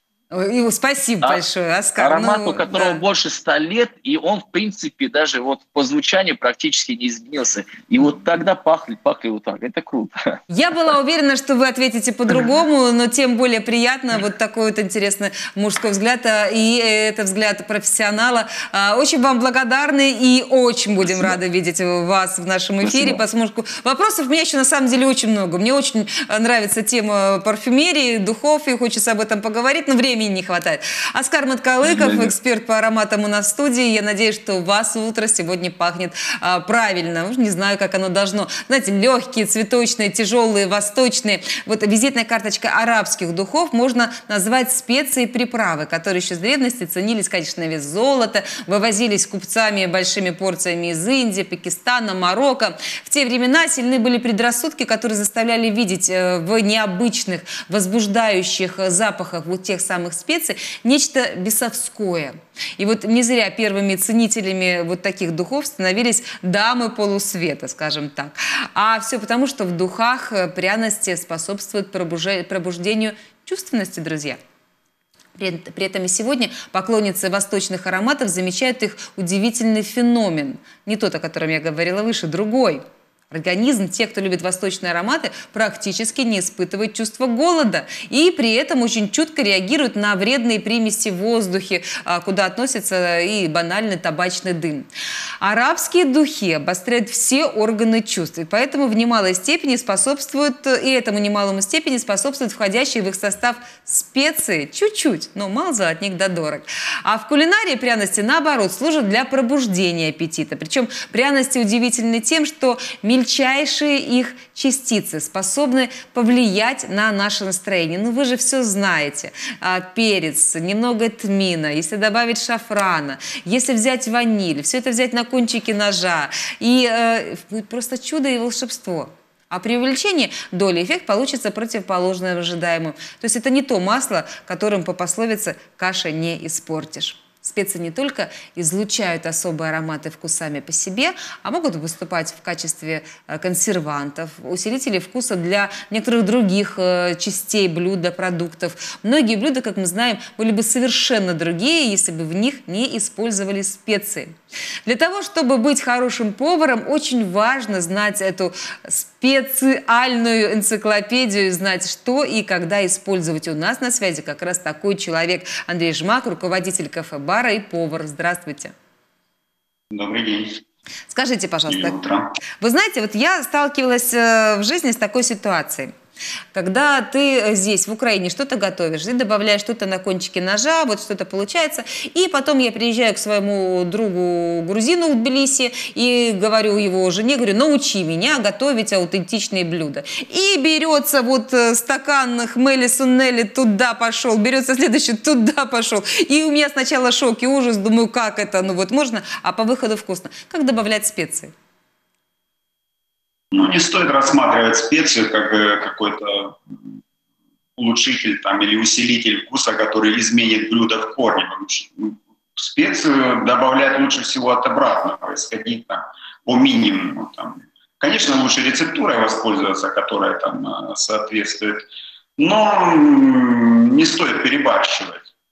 Ой, Спасибо А- большое, Оскар. Аромат, Ну, у которого да. больше ста лет, и он, в принципе, даже вот по звучанию практически не изменился. И вот тогда пахли, пахли вот так. Это круто. Я была уверена, что вы ответите по-другому, но тем более приятно вот такой вот интересный мужской взгляд, а, и это взгляд профессионала. А, Очень вам благодарны и очень будем Спасибо. рады видеть вас в нашем эфире. Поскольку вопросов у меня еще на самом деле очень много. Мне очень а, нравится тема парфюмерии, духов, и хочется об этом поговорить, но времени не хватает. Оскар Маткалыков, эксперт по ароматам у нас в студии. Я надеюсь, что у вас утро сегодня пахнет а, правильно. Уж не знаю, как оно должно. Знаете, легкие, цветочные, тяжелые, восточные. Вот визитная карточка арабских духов можно назвать специи и приправы, которые еще с древности ценились, конечно, на вес золота, вывозились купцами большими порциями из Индии, Пакистана, Марокко. В те времена сильны были предрассудки, которые заставляли видеть э, в необычных, возбуждающих э, запахах вот тех самых специй нечто бесовское. И вот не зря первыми ценителями вот таких духов становились дамы полусвета, скажем так. А все потому, что в духах э, пряности способствуют пробуждению чувственности, друзья. При этом и сегодня поклонницы восточных ароматов замечают их удивительный феномен. Не тот, о котором я говорила выше, другой. Организм, те, кто любит восточные ароматы, практически не испытывает чувство голода и при этом очень чутко реагирует на вредные примеси в воздухе, а, куда относится и банальный табачный дым. Арабские духи обостряют все органы чувств, и поэтому в немалой степени способствуют, и этому немалому степени способствуют входящие в их состав специи, чуть-чуть, но мало за от них до дорог. А в кулинарии пряности, наоборот, служат для пробуждения аппетита. Причем пряности удивительны тем, что мель мельчайшие их частицы способны повлиять на наше настроение. Ну вы же все знаете. А, перец, немного тмина, если добавить шафрана, если взять ваниль, все это взять на кончике ножа. И э, просто чудо и волшебство. А при увеличении доли эффект получится противоположный ожидаемому. То есть это не то масло, которым по пословице каша не испортишь. Специи не только излучают особые ароматы вкусами по себе, а могут выступать в качестве э, консервантов, усилителей вкуса для некоторых других э, частей блюда, продуктов. Многие блюда, как мы знаем, были бы совершенно другие, если бы в них не использовали специи. Для того, чтобы быть хорошим поваром, очень важно знать эту специальную энциклопедию, знать, что и когда использовать. У нас на связи как раз такой человек Андрей Жмак, руководитель кафе бара и повар. Здравствуйте. Добрый день. Скажите, пожалуйста, вы знаете, вот я сталкивалась э, в жизни с такой ситуацией. Когда ты здесь, в Украине, что-то готовишь, ты добавляешь что-то на кончике ножа, вот что-то получается, и потом я приезжаю к своему другу грузину в Тбилиси и говорю его жене, говорю, научи меня готовить аутентичные блюда. И берется вот э, стакан хмели суннели, туда пошел, берется следующий, туда пошел. И у меня сначала шок и ужас, думаю, как это, ну вот можно, а по выходу вкусно. Как добавлять специи? Ну, не стоит рассматривать специю как э, какой-то улучшитель там, или усилитель вкуса, который изменит блюдо в корне. Ну, специю добавлять лучше всего от обратного, исходить там, по минимуму. Там. Конечно, лучше рецептурой воспользоваться, которая там э, соответствует, но не стоит перебарщивать.